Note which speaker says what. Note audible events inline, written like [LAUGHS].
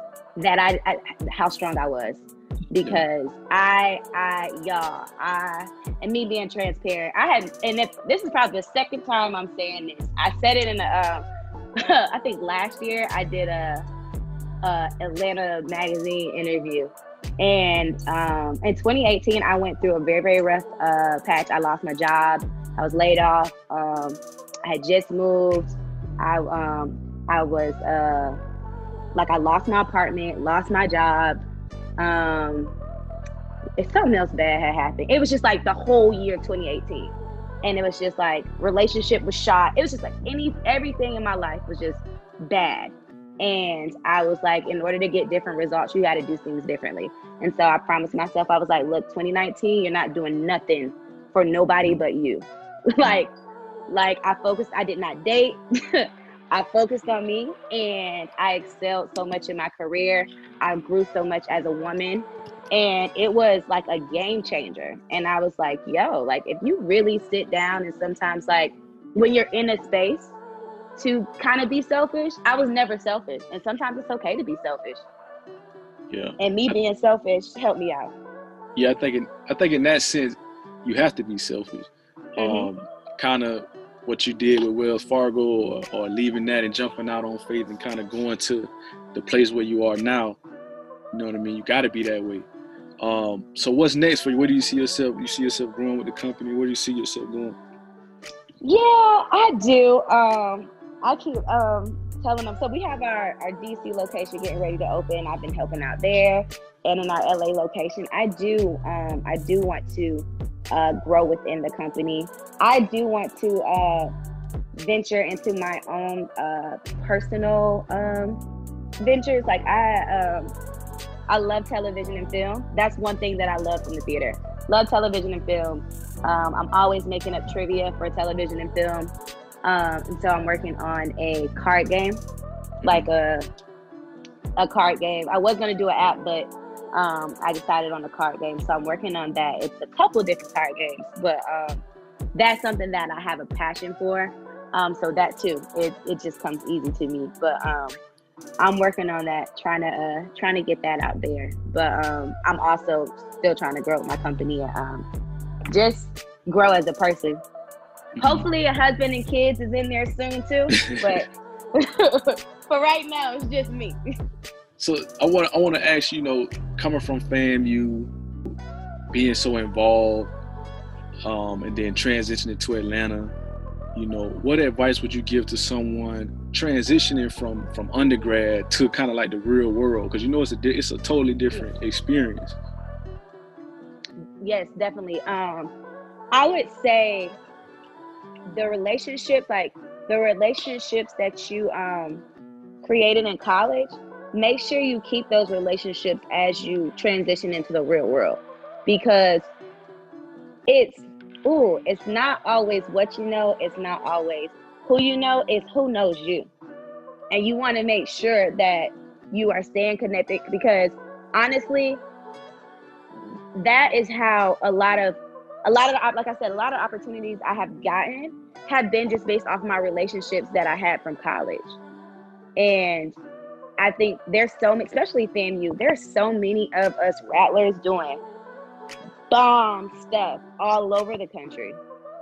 Speaker 1: That I, I how strong I was, because yeah. I, I, y'all, I, and me being transparent, I had, and if, this is probably the second time I'm saying this. I said it in a, uh, [LAUGHS] I think last year I did a, a Atlanta magazine interview, and um, in 2018, I went through a very, very rough uh, patch. I lost my job. I was laid off. Um, I had just moved. I um, I was uh, like I lost my apartment, lost my job, Um, if something else bad had happened, it was just like the whole year 2018, and it was just like relationship was shot. It was just like any everything in my life was just bad. And I was like, in order to get different results, you got to do things differently. And so I promised myself, I was like, look, 2019, you're not doing nothing for nobody but you. [LAUGHS] like, like I focused, I did not date. [LAUGHS] I focused on me and I excelled so much in my career. I grew so much as a woman. And it was like a game changer. And I was like, yo, like if you really sit down and sometimes like when you're in a space to kind of be selfish, I was never selfish. And sometimes it's okay to be selfish.
Speaker 2: Yeah.
Speaker 1: And me being selfish helped me out.
Speaker 2: Yeah, I think in I think in that sense, you have to be selfish. Um, kind of what you did with Wells Fargo, or, or leaving that and jumping out on faith and kind of going to the place where you are now. You know what I mean? You got to be that way. Um, so what's next for you? Where do you see yourself? You see yourself growing with the company? Where do you see yourself going?
Speaker 1: Yeah, I do. Um, I keep um telling them. So we have our our DC location getting ready to open. I've been helping out there, and in our LA location, I do. Um, I do want to uh, grow within the company. I do want to uh, venture into my own uh, personal um, ventures. Like I, um, I love television and film. That's one thing that I love from the theater. Love television and film. Um, I'm always making up trivia for television and film. Um, and so I'm working on a card game, like a a card game. I was gonna do an app, but um, I decided on a card game. So I'm working on that. It's a couple different card games, but um, that's something that I have a passion for. Um, so that too, it, it just comes easy to me. But um, I'm working on that, trying to uh, trying to get that out there. But um, I'm also still trying to grow my company, and, um, just grow as a person. Hopefully, a husband and kids is in there soon too. But [LAUGHS] [LAUGHS] for right now, it's just me. [LAUGHS]
Speaker 2: So I want I want to ask you, know, coming from FAMU, being so involved, um, and then transitioning to Atlanta, you know, what advice would you give to someone transitioning from from undergrad to kind of like the real world? Because you know it's a it's a totally different experience.
Speaker 1: yes, definitely. Um, I would say the relationships, like the relationships that you um created in college, make sure you keep those relationships as you transition into the real world, because it's ooh, it's not always what you know. It's not always who you know. It's who knows you, and you want to make sure that you are staying connected because honestly that is how a lot of a lot of like I said, a lot of opportunities I have gotten have been just based off my relationships that I had from college. And I think there's so many, especially FAMU, there's so many of us rattlers doing bomb stuff all over the country.